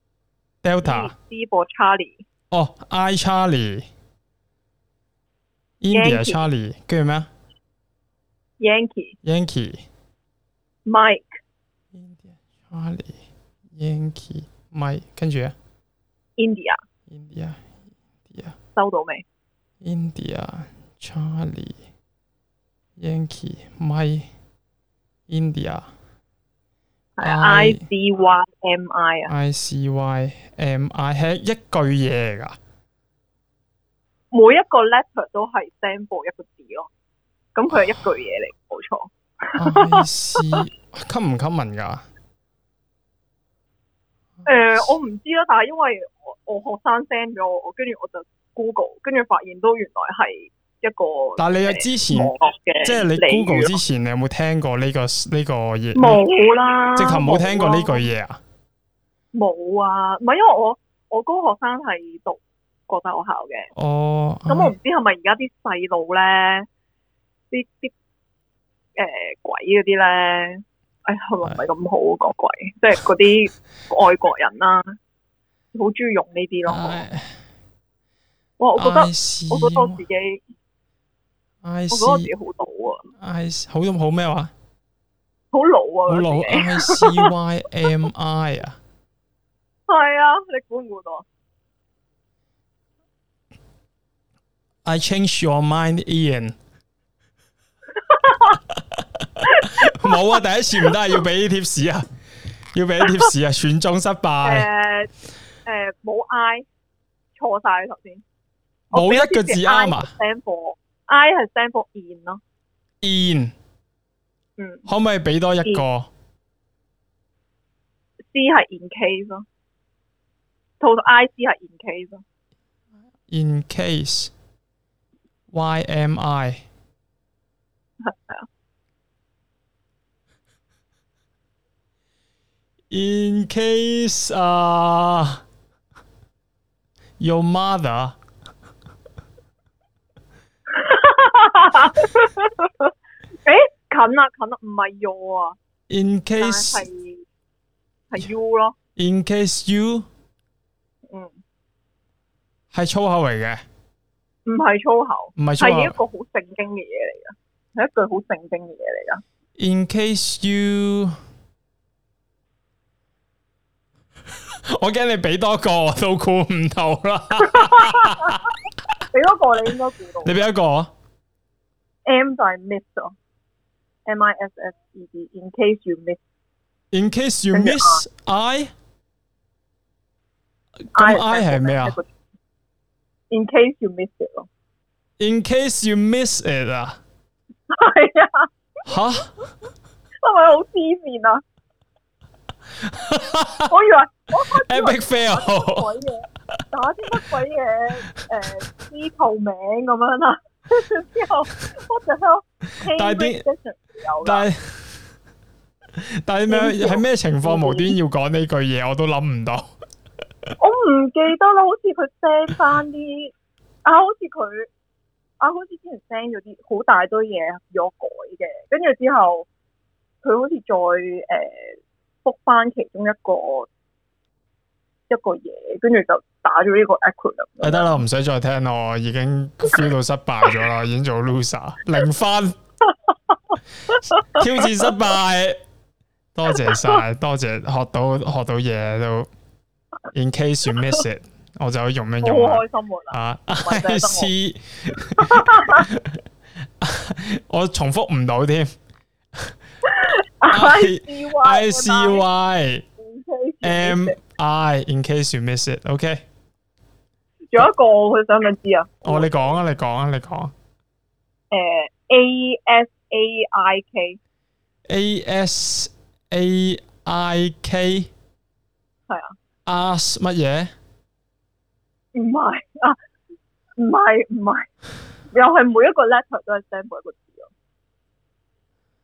Delta。 for Charlie，哦，I Charlie、India Yankee Charlie，跟住咩啊 Yankee ？Yankee、 Mike India Charlie、Yankee、咪跟住啊 India ，India、India、收到未？ India Charlie、Yankee、咪 India 係啊 I I C Y M I 啊， I C Y M I 係一句嘢嚟㗎，每一個 letter 都係 stand for 一個字咯。啊咁佢係一句嘢嚟，冇錯。 I C 吸唔吸文㗎？嗯誒、呃我唔知啦，但係因為我我學生 send 咗我，跟住我就 Google，跟住發現都原來係一個呃但係你又之前網絡嘅，即係你 Google 之前，你有冇聽過呢個呢個嘢？冇啦，直頭冇聽過呢句冇啦嘢啊？冇啊，唔係因為我我嗰個學生係讀國際學校嘅，哦，咁我唔知係咪而家啲細路咧，啲啲誒鬼嗰啲咧，哎呀，係咪唔係咁好講鬼，即係嗰啲外國人啦、好中意用呢啲咯。啊哇，我覺得我覺得我自己， I 我覺得我自 C 己好老啊， I C 好好咩話？好老啊，好老我自己 I C Y M I 啊係啊，你估唔估到啊？ ！I change your mind, Ian。冇啊！第一次唔得，要俾 tips 啊！要俾貼士啊， 全中失敗，诶诶冇 I 錯晒頭先，冇一個字啱啊。 ！stand for I 係 stand for in 咯， in 嗯可唔可以俾多一個？ ，C 係 in case 咯，套到 I C 係 in case 咯， in case why am I 係啊， in case 啊、your mother 诶近啦近啦，唔係 your 啊， in 但 case 係係 U 咯， in case you 嗯，係粗口嚟嘅，唔係粗口，唔係粗係一口。個好正經嘅嘢嚟㗎，係一句好正經嘅嘢嚟㗎。 in case you 我驚你俾多個我都估唔到 啦，你嗰個你應該估到你俾一個啊我，M 就係 miss 咯，M I S S E D，in case you miss。 in case you 跟住 miss I 咁 I I 係咩啊？In case you miss it 咯， in case you miss it 啊係啊，吓？係咪好黐線 啊？我以為我開 Epic fail，鬼嘢，打啲乜鬼嘢誒知套名咁樣啦， 之後我就喺但係 Cambridge 啲 Dictionary 有啦，但系但系咩？喺咩情況無端要講呢句嘢，我都諗唔到。我唔記得啦，好似佢 send 翻啲啊，好似佢啊，好似之前 send 咗啲好大堆嘢要我改嘅，跟住之後佢好似再誒覆翻其中一個一個嘢，跟住就打咗呢個 acronym 誒得啦，唔使再聽啦，我已經 feel 到失敗咗啦，已經做 loser 零分，挑戰失敗。多謝晒，多謝學到學到嘢都。In case you miss it，我就用一用啦好開心喎嗱，啊係真係得我 I C，我重複唔到添。I 啊 I C Um， C Y。M M， I in case you miss it。OK，仲有一個佢想唔想知啊？我你講啊，你講啊，你講。誒 A S A I K A S A I K 係啊。 ask 乜嘢唔係啊，唔係唔係，又係每一個 letter 都係 stand for 一個字咯。